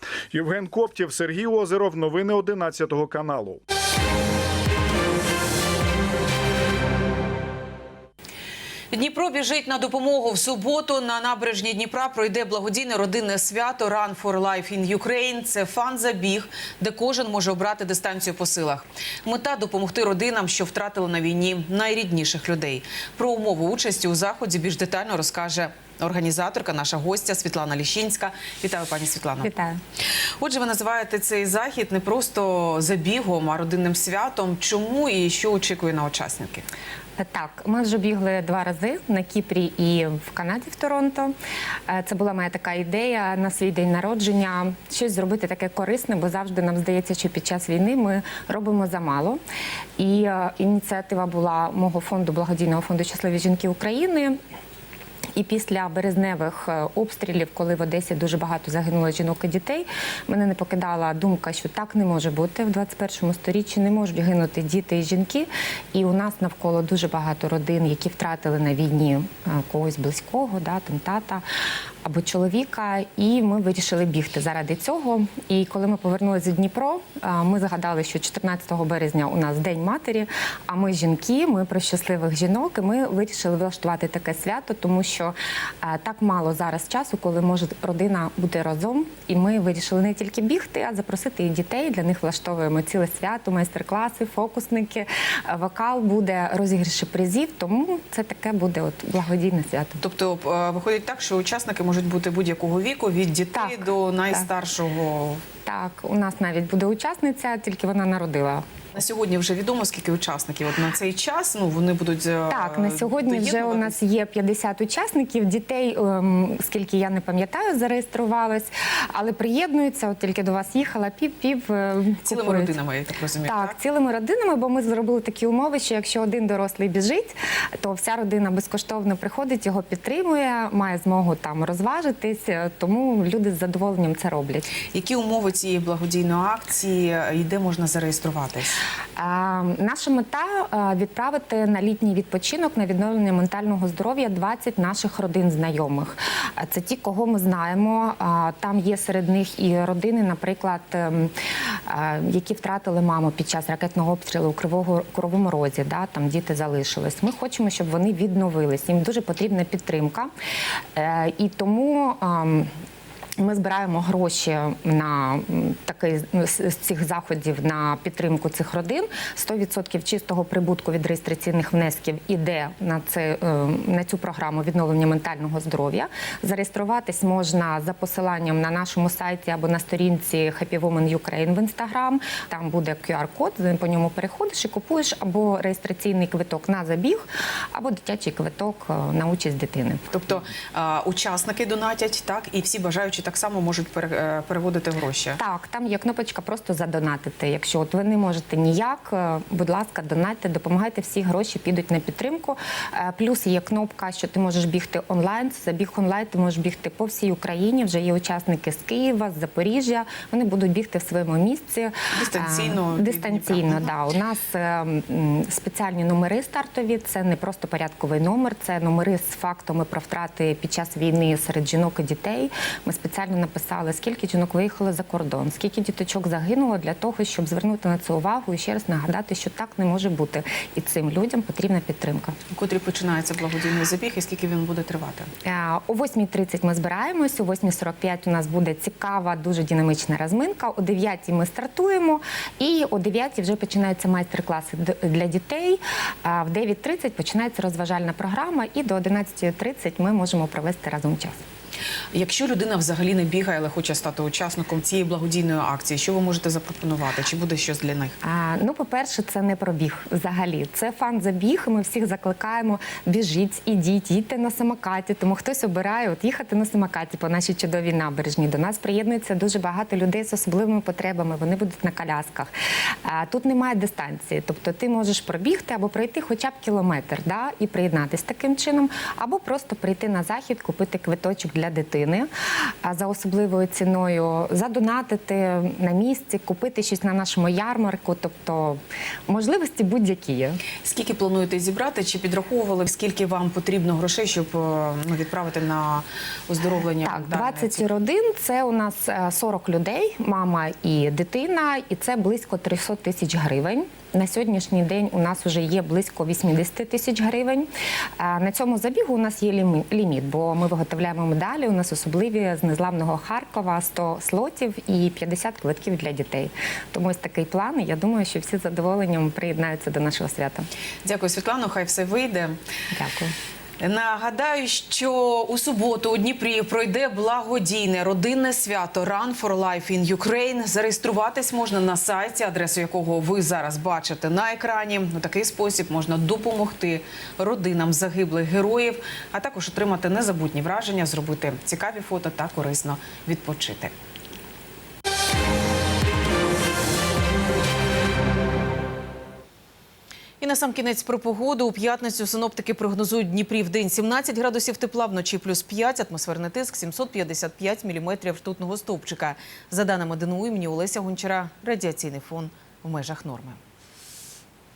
Євген Коптєв, Сергій Озеров. Новини 11 каналу. Дніпро біжить на допомогу в суботу. На набережні Дніпра пройде благодійне родинне свято Run for Life in Ukraine. Це фан-забіг, де кожен може обрати дистанцію по силах. Мета допомогти родинам, що втратили на війні найрідніших людей. Про умови участі у заході більш детально розкаже організаторка, наша гостя Світлана Ліщинська. Вітаю, пані Світлано. Вітаю. Отже, ви називаєте цей захід не просто забігом, а родинним святом. Чому і що очікує на учасників? Так, ми вже бігли два рази на Кіпрі і в Канаді, в Торонто. Е, Це була моя така ідея на свій день народження, щось зробити таке корисне, бо завжди нам здається, що під час війни ми робимо замало. І е, ініціатива була мого фонду благодійного фонду Щасливі жінки України. І після березневих е, обстрілів, коли в Одесі дуже багато загинуло жінок і дітей, мене не покидала думка, що так не може бути в 21 сторіччі. Не можуть гинути діти і жінки. І у нас навколо дуже багато родин, які втратили на війні е, когось близького, да, там тата або чоловіка. І ми вирішили бігти заради цього. І коли ми повернулися з Дніпро, ми згадали, що 14 березня у нас День матері. А ми жінки, ми про щасливих жінок. І ми вирішили влаштувати таке свято, тому що так мало зараз часу, коли може родина бути разом. І ми вирішили не тільки бігти, а запросити і дітей. Для них влаштовуємо ціле свято, майстер-класи, фокусники, вокал буде розіграші призів. Тому це таке буде от благодійне свято. Тобто е, виходить так, що учасники можуть бути будь-якого віку, від дітей до найстаршого. Так, у нас навіть буде учасниця, тільки вона народила. На сьогодні вже відомо, скільки учасників. От на цей час ну вони будуть е, Так, на сьогодні вже у нас є 50 учасників. Дітей, ем, скільки я не пам'ятаю, зареєструвались, але приєднуються. От тільки до вас їхала пів-пів. е, цілими купують. родинами, я так розумію. Так, цілими родинами, бо ми зробили такі умови, що якщо один дорослий біжить, то вся родина безкоштовно приходить, його підтримує, має змогу там розважитись. е, Тому люди з задоволенням це роблять. Які умови цієї благодійної акції і де можна зареєструватись? А, Наша мета відправити на літній відпочинок на відновлення ментального здоров'я 20 наших родин знайомих. Це ті, кого ми знаємо. Там є серед них і родини, наприклад, ем, які втратили маму під час ракетного обстрілу у Кривого Кривому Розі. Там діти залишились. Ми хочемо, щоб вони відновились. Їм дуже потрібна підтримка. Е, І тому. Ми збираємо гроші на такий ну, з цих заходів на підтримку цих родин. 100% чистого прибутку від реєстраційних внесків іде на це е, на цю програму відновлення ментального здоров'я. Зареєструватись можна за посиланням на нашому сайті або на сторінці Happy Woman Ukraine в інстаграм. Там буде QR-код, по ньому переходиш і купуєш або реєстраційний квиток на забіг, або дитячий квиток е, на участь дитини. Тобто учасники донатять, так і всі бажаючі так само можуть е, переводити гроші. Так, там є кнопочка просто задонатити. Якщо от ви не можете ніяк, е, будь ласка, донатьте, допомагайте. Всі гроші підуть на підтримку. Е, Плюс є кнопка, що ти можеш бігти онлайн. Це забіг онлайн, ти можеш бігти по всій Україні. Вже є учасники з Києва, з Запоріжжя. Вони будуть бігти в своєму місці. Дистанційно Дистанційно, да. У нас спеціальні номери стартові. Це не просто порядковий номер, це номери з фактами про втрати під час війни серед жінок і дітей. Ми спеціально написали, скільки жінок виїхали за кордон, скільки діточок загинуло для того, щоб звернути на це увагу і ще раз нагадати, що так не може бути. І цим людям потрібна підтримка. У котрі починається благодійний забіг і скільки він буде тривати? Е, О 8.30 ми збираємось, о 8.45 у нас буде цікава, дуже динамічна розминка. О 9 ми стартуємо, і о 9 вже починаються майстер-класи для дітей. А В 9.30 починається розважальна програма, і до 11.30 ми можемо провести разом час. Якщо людина взагалі не бігає, але хоче стати учасником цієї благодійної акції, що ви можете запропонувати? Чи буде щось для них? А, ну, по-перше, це не пробіг взагалі. Це фан-забіг. Ми всіх закликаємо: біжіть, ідіть, їдьте на самокаті. Тому хтось обирає от їхати на самокаті по нашій чудовій набережні. До нас приєднується дуже багато людей з особливими потребами. Вони будуть на колясках. А, тут немає дистанції. Тобто ти можеш пробігти або пройти хоча б кілометр, да, і приєднатись таким чином, або просто прийти на захід, купити квиточок для дитини за особливою ціною, задонатити на місці, купити щось на нашому ярмарку. Тобто можливості будь-які є. Скільки плануєте зібрати? Чи підраховували, скільки вам потрібно грошей, щоб е, ну, відправити на оздоровлення? Так, ментальне? 20 родин це у нас е, 40 людей, мама і дитина, і це близько 300 тисяч гривень. На сьогоднішній день у нас вже є близько 80 тисяч гривень. На цьому забігу у нас є лімі- ліміт, бо ми виготовляємо медалі. У нас особливі з незламного Харкова 100 слотів і 50 квитків для дітей. Тому ось такий план. Я думаю, що всі з задоволенням приєднаються до нашого свята. Дякую, Світлано. Хай все вийде. Дякую. Нагадаю, що у суботу у Дніпрі пройде благодійне родинне свято Run for Life in Ukraine. Зареєструватись можна на сайті, адресу якого ви зараз бачите на екрані. У такий спосіб можна допомогти родинам загиблих героїв, а також отримати незабутні враження, зробити цікаві фото та корисно відпочити. На сам кінець про погоду. У п'ятницю синоптики прогнозують Дніпрі в день 17 градусів тепла, вночі плюс 5, атмосферний тиск 755 міліметрів ртутного стовпчика. За даними ДНУ імені Олеся Гончара, радіаційний фон в межах норми.